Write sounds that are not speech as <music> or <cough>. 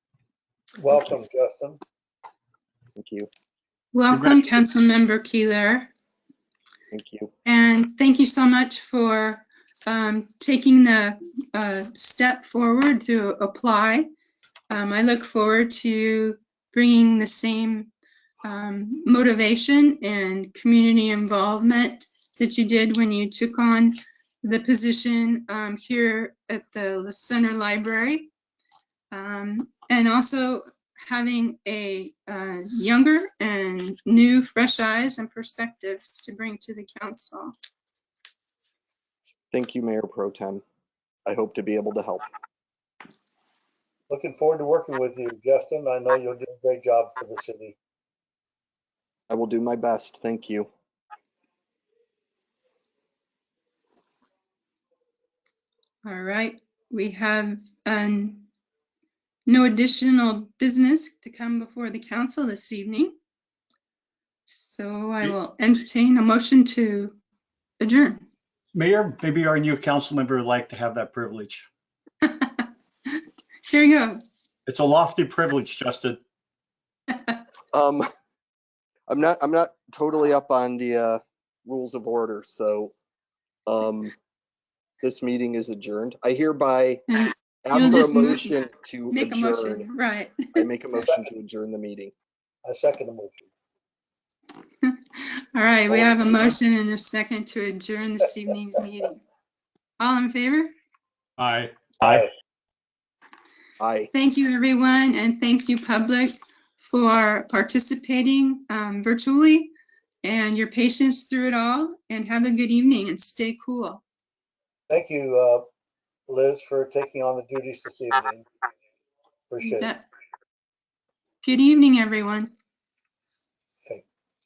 Welcome, Justin. Thank you, Welcome, Councilmember Keeler, thank you. and thank you so much for um, taking the uh, step forward to apply. Um, I look forward to bringing the same um, motivation and community involvement that you did when you took on the position um, here at the Center Library. Um, And also having a uh, younger and new, fresh eyes and perspectives to bring to the council. Thank you, Mayor Pro Tem. I hope to be able to help. Looking forward to working with you, Justin. I know you'll do a great job for the city. I will do my best, thank you. All right, we have um, no additional business to come before the council this evening. So I will entertain a motion to adjourn. Mayor, maybe our new council member would like to have that privilege. Here you go. It's a lofty privilege, Justin. Um, I'm not, I'm not totally up on the, uh, rules of order, so, um, this meeting is adjourned. I hereby <laughs> You'll have a just move- motion to <laughs> Make a adjourn. motion, right. I make a motion to adjourn the meeting. I second the motion. All right, we All in have a favor? motion and a second to adjourn this evening's meeting. All in favor? Aye. Aye. Aye, Thank you, everyone, and thank you, public, for participating um, virtually and your patience through it all, and have a good evening and stay cool. Thank you, uh, Liz, for taking on the duties this evening. Appreciate it. Good evening, everyone.